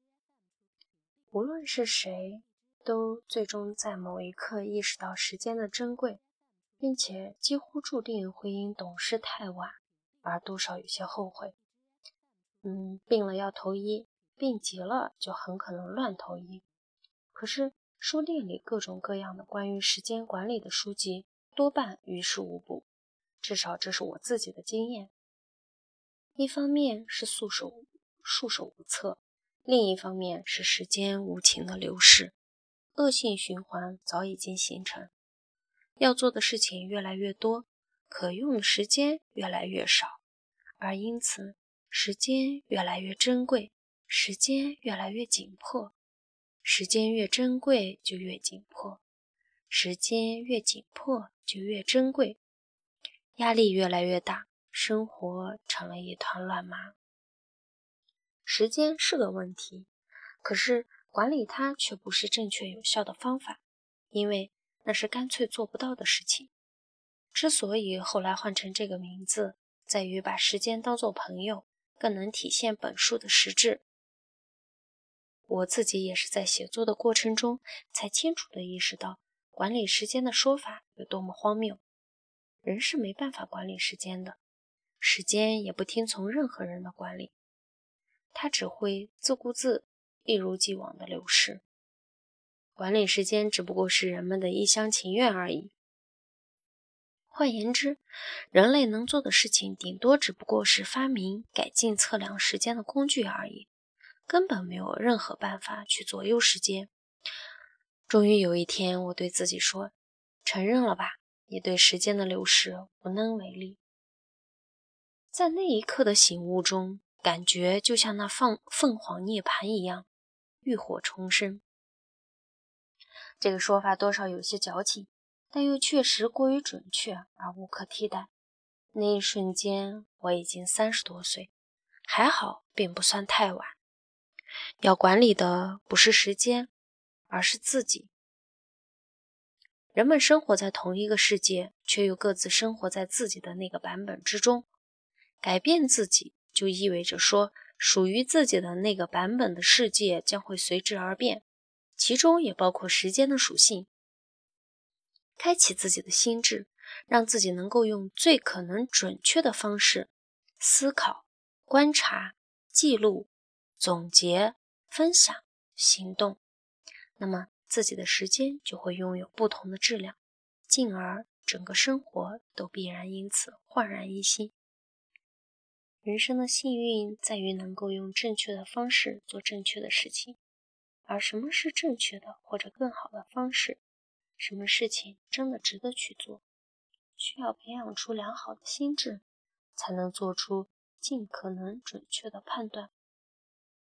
无论是谁，都最终在某一刻意识到时间的珍贵，并且几乎注定会因懂事太晚而多少有些后悔。嗯，病了要投医，病急了就很可能乱投医。可是书店里各种各样的关于时间管理的书籍，多半于事无补。至少这是我自己的经验。一方面是束手束手无策，另一方面是时间无情的流逝，恶性循环早已经形成。要做的事情越来越多，可用的时间越来越少，而因此时间越来越珍贵，时间越来越紧迫。时间越珍贵就越紧迫，时间越紧迫就越珍贵。压力越来越大，生活成了一团乱麻。时间是个问题，可是管理它却不是正确有效的方法，因为那是干脆做不到的事情。之所以后来换成这个名字，在于把时间当作朋友，更能体现本书的实质。我自己也是在写作的过程中，才清楚地意识到管理时间的说法有多么荒谬。人是没办法管理时间的，时间也不听从任何人的管理，它只会自顾自、一如既往的流逝。管理时间只不过是人们的一厢情愿而已。换言之，人类能做的事情，顶多只不过是发明、改进测量时间的工具而已，根本没有任何办法去左右时间。终于有一天，我对自己说：“承认了吧。”也对时间的流逝无能为力。在那一刻的醒悟中，感觉就像那凤凤凰涅槃一样，浴火重生。这个说法多少有些矫情，但又确实过于准确而无可替代。那一瞬间，我已经三十多岁，还好，并不算太晚。要管理的不是时间，而是自己。人们生活在同一个世界，却又各自生活在自己的那个版本之中。改变自己，就意味着说，属于自己的那个版本的世界将会随之而变，其中也包括时间的属性。开启自己的心智，让自己能够用最可能准确的方式思考、观察、记录、总结、分享、行动，那么。自己的时间就会拥有不同的质量，进而整个生活都必然因此焕然一新。人生的幸运在于能够用正确的方式做正确的事情，而什么是正确的或者更好的方式，什么事情真的值得去做，需要培养出良好的心智，才能做出尽可能准确的判断。